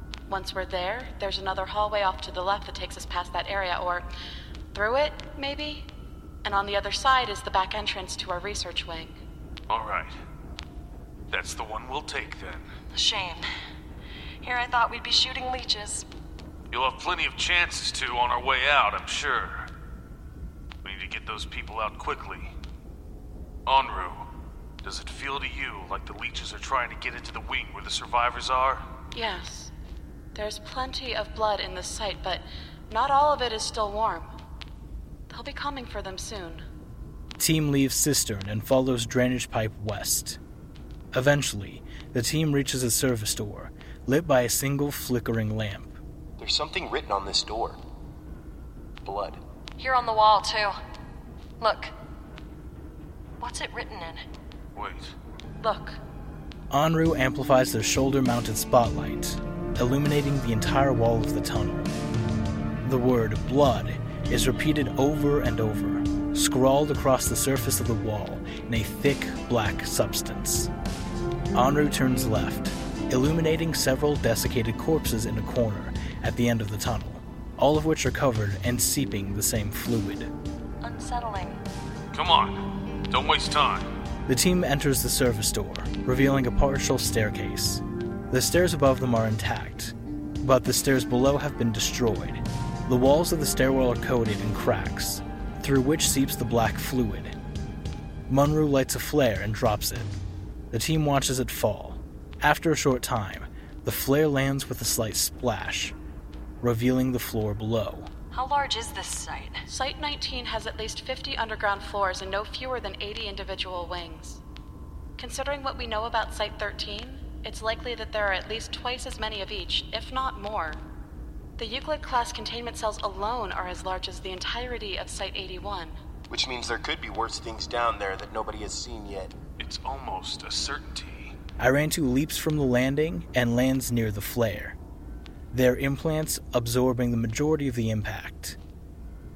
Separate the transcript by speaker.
Speaker 1: Once we're there, there's another hallway off to the left that takes us past that area, or through it, maybe? And on the other side is the back entrance to our research wing.
Speaker 2: All right. That's the one we'll take then.
Speaker 3: Shame. Here I thought we'd be shooting leeches.
Speaker 2: You'll have plenty of chances to on our way out, I'm sure. We need to get those people out quickly. Onru, does it feel to you like the leeches are trying to get into the wing where the survivors are?
Speaker 1: Yes. There's plenty of blood in this site, but not all of it is still warm. They'll be coming for them soon.
Speaker 4: Team leaves Cistern and follows drainage pipe west. Eventually, the team reaches a service door, lit by a single flickering lamp.
Speaker 5: There's something written on this door. Blood.
Speaker 3: Here on the wall, too. Look. What's it written in?
Speaker 2: Wait.
Speaker 1: Look.
Speaker 4: Onru amplifies their shoulder mounted spotlight, illuminating the entire wall of the tunnel. The word blood is repeated over and over, scrawled across the surface of the wall in a thick black substance. Onru turns left, illuminating several desiccated corpses in a corner at the end of the tunnel, all of which are covered and seeping the same fluid.
Speaker 3: Unsettling.
Speaker 2: Come on. Don't waste time.
Speaker 4: The team enters the service door, revealing a partial staircase. The stairs above them are intact, but the stairs below have been destroyed. The walls of the stairwell are coated in cracks, through which seeps the black fluid. Munru lights a flare and drops it. The team watches it fall. After a short time, the flare lands with a slight splash, revealing the floor below.
Speaker 3: How large is this site?
Speaker 1: Site 19 has at least 50 underground floors and no fewer than 80 individual wings. Considering what we know about Site 13, it's likely that there are at least twice as many of each, if not more. The Euclid class containment cells alone are as large as the entirety of Site 81.
Speaker 5: Which means there could be worse things down there that nobody has seen yet.
Speaker 2: It's almost a certainty.
Speaker 4: Irantu leaps from the landing and lands near the flare, their implants absorbing the majority of the impact.